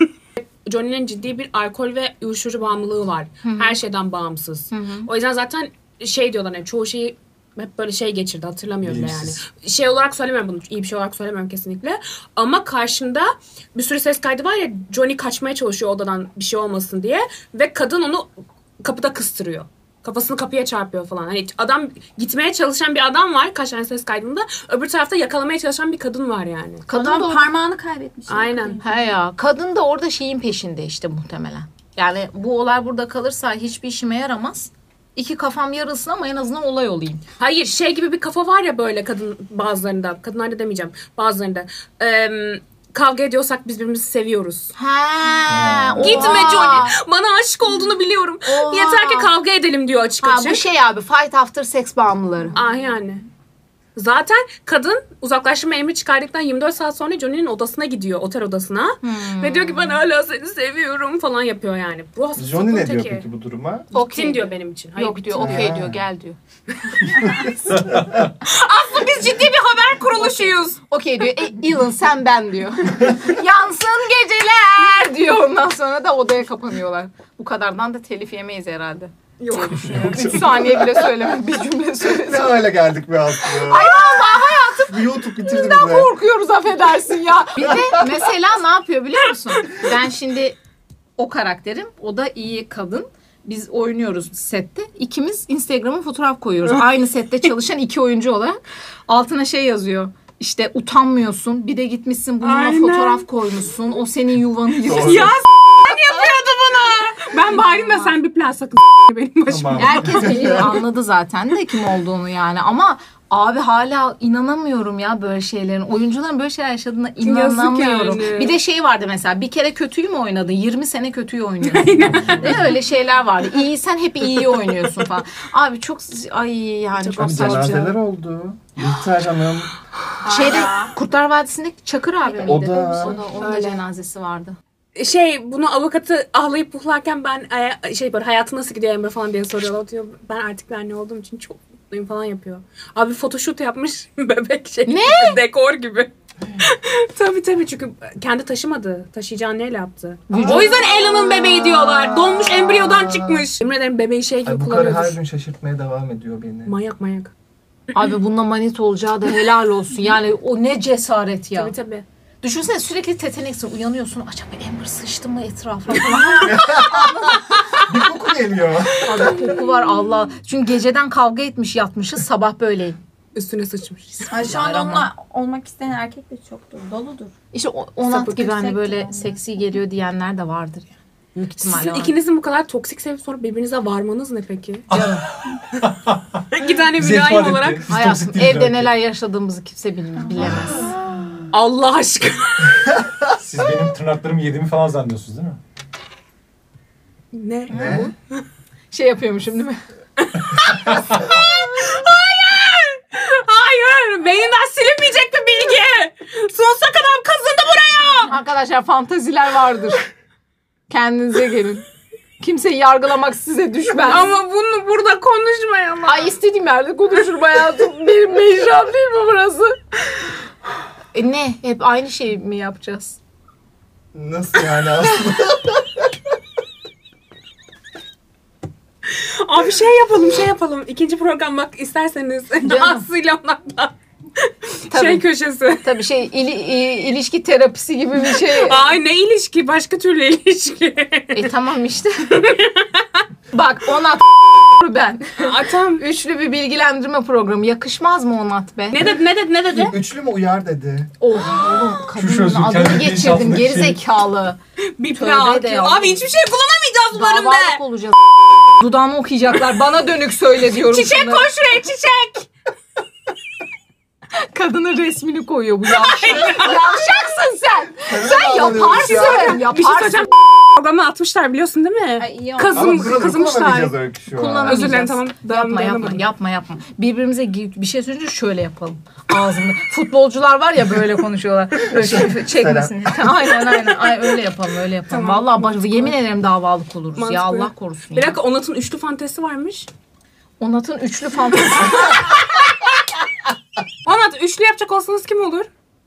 Johnny'nin ciddi bir alkol ve uyuşturucu bağımlılığı var. Her şeyden bağımsız. O yüzden zaten şey diyorlar hani çoğu şeyi hep böyle şey geçirdi hatırlamıyorum da yani. Bilinçsiz. Şey olarak söylemiyorum bunu. iyi bir şey olarak söylemiyorum kesinlikle. Ama karşında bir sürü ses kaydı var ya Johnny kaçmaya çalışıyor odadan bir şey olmasın diye ve kadın onu kapıda kıstırıyor. Kafasını kapıya çarpıyor falan. Hani adam gitmeye çalışan bir adam var kaç tane ses kaydında. Öbür tarafta yakalamaya çalışan bir kadın var yani. kadın da Adam orada... parmağını kaybetmiş. Aynen. He ya. Kadın da orada şeyin peşinde işte muhtemelen. Yani bu olay burada kalırsa hiçbir işime yaramaz. İki kafam yarılsın ama en azından olay olayım. Hayır şey gibi bir kafa var ya böyle kadın bazılarında. Kadınlarda demeyeceğim. Bazılarında. Eee, kavga ediyorsak biz birbirimizi seviyoruz. Ha. Gitme Johnny. Bana aşık olduğunu biliyorum. Oha. şey- Yeter ki kavga edelim diyor açık Ha açık. bu şey abi fight after sex bağımlıları. Ah yani. Zaten kadın uzaklaştırma emri çıkardıktan 24 saat sonra Johnny'nin odasına gidiyor. Otel odasına. Ve diyor ki ben hala seni seviyorum falan yapıyor yani. Bu hastalık Johnny ne diyor öteki. peki bu duruma? Bittin diyor benim için. Hayır, Yok diyor bittin. okey Ha. diyor gel diyor. Biz ciddi bir haber kuruluşuyuz. Okey diyor. E, Elon sen ben diyor. Yansın geceler diyor. Ondan sonra da odaya kapanıyorlar. Bu kadardan da telif yemeyiz herhalde. Yok. Üç saniye bile söylemem. Bir cümle söyledim. Ne hale geldik be Aslı? Ay hayatım. YouTube bitirdi bizi. Korkuyoruz affedersin ya. Bir de mesela ne yapıyor biliyor musun? Ben şimdi o karakterim. O da iyi kadın. Biz oynuyoruz sette. İkimiz Instagram'a fotoğraf koyuyoruz. Aynı sette çalışan iki oyuncu olarak. Altına şey yazıyor. İşte utanmıyorsun. Bir de gitmişsin bununla Aynen. fotoğraf koymuşsun. O senin yuvanı yıkıyor. ya yapıyordu bunu. Ben bağırayım da sen bir plan sakın benim başıma. Tamam. Herkes biliyor anladı zaten de kim olduğunu yani ama abi hala inanamıyorum ya böyle şeylerin. Oyuncuların böyle şeyler yaşadığına inanamıyorum. yani. Bir de şey vardı mesela bir kere kötüyü mü oynadın? 20 sene kötüyü oynuyorsun. Değil mi? Öyle şeyler vardı. İyi sen hep iyi oynuyorsun falan. Abi çok ay yani çok, Abi cenazeler saçma. oldu. Bihter Hanım. Şeyde Kurtlar Vadisi'ndeki Çakır abi miydi? O da- O da onun da Öyle. cenazesi vardı. Şey bunu avukatı ağlayıp puhlarken ben e, şey böyle hayatın nasıl gidiyor Emre falan diye soruyorlar. O diyor ben artık ben ne olduğum için çok mutluyum falan yapıyor. Abi photoshoot yapmış bebek şey. Dekor gibi. tabii tabii çünkü kendi taşımadı. Taşıyacağı neyle yaptı. Vücut- O yüzden Ellen'ın bebeği Şey diyorlar. Donmuş embriyodan çıkmış. Emre'den bebeği şey gibi Ay, bu karı her kullanıyordur. gün şaşırtmaya devam ediyor beni. Manyak manyak. Abi bununla manit olacağı da helal olsun. Yani o ne cesaret ya. Tabii tabii. Düşünsene sürekli teteneksin. Uyanıyorsun. Acaba Amber sıçtı mı etrafa falan. Bir koku geliyor. Fazla koku var Allah. Çünkü geceden kavga etmiş yatmışız. Sabah böyleyim. Üstüne sıçmış. Ay şu anda Yaramaz. onunla olmak isteyen erkek de çoktur. Doludur. İşte o- Onat Sapık gibi hani yüksek böyle yani. seksi geliyor diyenler de vardır yani. Büyük ihtimalle Sizin vardır. ikinizin bu kadar toksik sevip sonra birbirinize varmanız ne peki? İki tane Bize mülayim ifade olarak. etti. Biz Hayatım toksik değiliz evde belki. neler yaşadığımızı kimse bilmez, bilemez. Allah aşkına. Siz benim tırnaklarımı yediğimi falan zannediyorsunuz değil mi? Ne? Ne? Şey yapıyormuşum değil mi? Hayır. Beyinden silinmeyecek bir bilgi. Sonsuza kadar kazındı buraya. Arkadaşlar fantaziler vardır. Kendinize gelin. Kimseyi yargılamak size düşmez. Ama bunu burada konuşmayalım. Ay istediğim yerde konuşurum hayatım. Benim mecram değil mi burası? E ne? Hep aynı şeyi mi yapacağız? Nasıl yani Aslı? Abi şey yapalım şey yapalım. İkinci program bak isterseniz. Aslı'yla onlarla. Tabii. Şey köşesi. Tabii şey ili, i- ilişki terapisi gibi bir şey. Ay ne ilişki? Başka türlü ilişki. E tamam işte. Bak Onat ben. Atam. Üçlü bir bilgilendirme programı. Yakışmaz mı Onat be? Ne dedi ne dedi ne dedi? Üçlü mü uyar dedi. Oha oğlum kadının sözün adını kendi geçirdim bilinçaltındaki geri şey. zekalı. Bir Tövbe plan. de atıyor. ya. Abi hiçbir şey kullanamayacağız bu Davalık bölümde. olacağız. Dudağımı okuyacaklar. Bana dönük söyle diyorum. Çiçek sana. koy şuraya çiçek. Kadının resmini koyuyor bu yavşak. Yavşaksın sen. Sen yaparsın. Bir şey Yaparsın. söyleyeceğim. Programı atmışlar biliyorsun değil mi? Ay iyi Kız- Kız... Ama buraları kızmışlar. kullanamayacağız öykü şu an. Kullanamayacağız. Özür dilerim tamam. Devam- Yapma devam yapma edelim. yapma yapma. Birbirimize gi- bir şey söyleyince şöyle yapalım. Ağzını. Futbolcular var ya böyle konuşuyorlar. Böyle şey çekmesin. aynen aynen. Ay, öyle yapalım öyle yapalım. Tamam. Vallahi bak, yemin ederim davalık oluruz ya Mantıklı. Allah korusun. Bir Ya. dakika Onat'ın üçlü fantezisi varmış. Onat'ın üçlü fantezi. Onat üçlü yapacak olsanız kim olur?